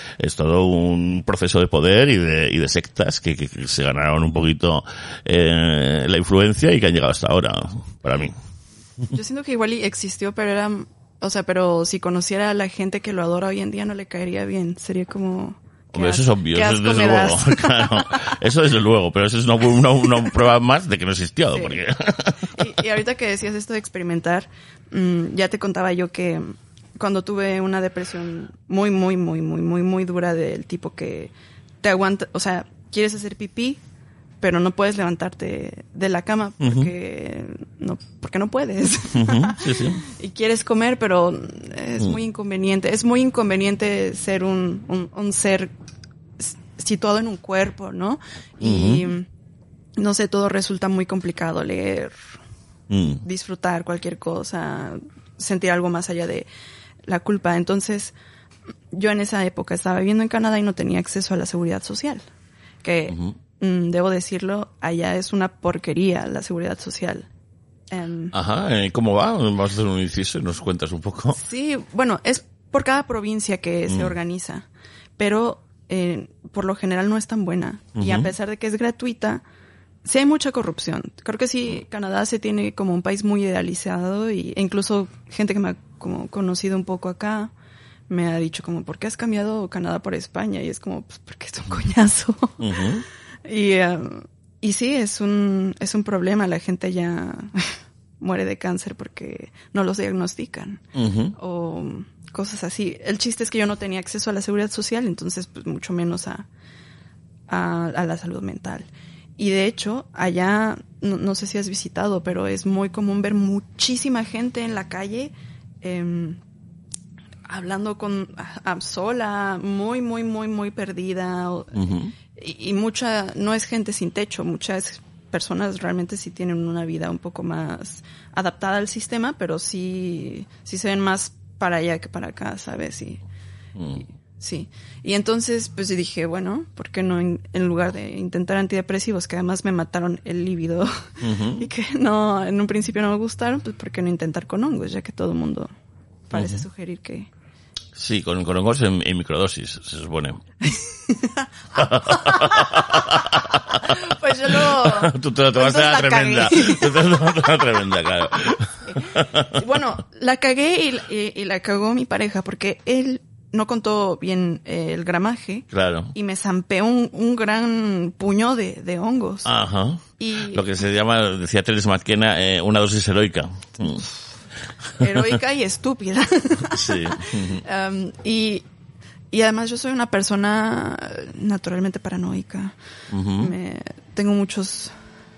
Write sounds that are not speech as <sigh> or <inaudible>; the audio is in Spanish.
es todo un proceso de poder y de, y de sectas que, que, que se ganaron un poquito eh, la influencia y que han llegado hasta ahora, para mí. Yo siento que igual existió, pero era, o sea, pero si conociera a la gente que lo adora hoy en día no le caería bien, sería como... Hombre, eso es obvio, eso es desde luego, <laughs> claro, eso desde luego, pero eso es una, una, una prueba más de que no existió. Sí. Porque... y, y, ahorita que decías esto de experimentar, mmm, ya te contaba yo que cuando tuve una depresión muy, muy, muy, muy, muy, muy dura del tipo que te aguanta, o sea, quieres hacer pipí, pero no puedes levantarte de la cama porque uh -huh. no porque no puedes uh <laughs> -huh. sí, sí. y quieres comer pero es uh -huh. muy inconveniente es muy inconveniente ser un, un, un ser situado en un cuerpo, ¿no? Y no sé, todo resulta muy complicado leer, Mm. disfrutar cualquier cosa, sentir algo más allá de la culpa. Entonces, yo en esa época estaba viviendo en Canadá y no tenía acceso a la seguridad social, que mm, debo decirlo, allá es una porquería la seguridad social. Em, Ajá, eh, ¿cómo va? Vamos a hacer un inciso y nos cuentas un poco. Sí, bueno, es por cada provincia que se organiza, pero eh, por lo general no es tan buena. Y a pesar de que es gratuita, sí hay mucha corrupción. Creo que sí, Canadá se tiene como un país muy idealizado y, e incluso gente que me ha como conocido un poco acá me ha dicho como, ¿por qué has cambiado Canadá por España? Y es como, pues porque es un coñazo. Y, um, y sí, es un, es un problema. La gente ya <laughs> muere de cáncer porque no los diagnostican o cosas así. El chiste es que yo no tenía acceso a la seguridad social, entonces pues mucho menos a, a, a la salud mental. Y de hecho, allá, no, no sé si has visitado, pero es muy común ver muchísima gente en la calle em, hablando con a- sola, muy, muy, muy, muy perdida. Y, y mucha, no es gente sin techo, muchas personas realmente sí tienen una vida un poco más adaptada al sistema, pero sí, sí se ven más para allá que para acá, ¿sabes? Y, Mm. sí. Y entonces, pues dije, bueno, ¿por qué no en, en lugar de intentar antidepresivos, que además me mataron el líbido <laughs> y que no, en un principio no me gustaron, pues ¿por qué no intentar con hongos? Ya que todo el mundo parece sugerir que... Sí, con, con hongos en, en microdosis, se supone. <laughs> Pues yo lo... <laughs> Tú te lo tomaste a la la tremenda. Tú te lo tomaste la tremenda, claro. Bueno, la cagué y, y- y la cagó mi pareja porque él no contó bien eh, el gramaje Claro. y me zampeó un, un gran puño de, de hongos. Ajá. Y- Lo que se llama, decía Teres McKenna, eh, una dosis heroica. Mm. Heroica y estúpida. Sí. <laughs> Um, y, y además yo soy una persona naturalmente paranoica. Me- tengo muchos...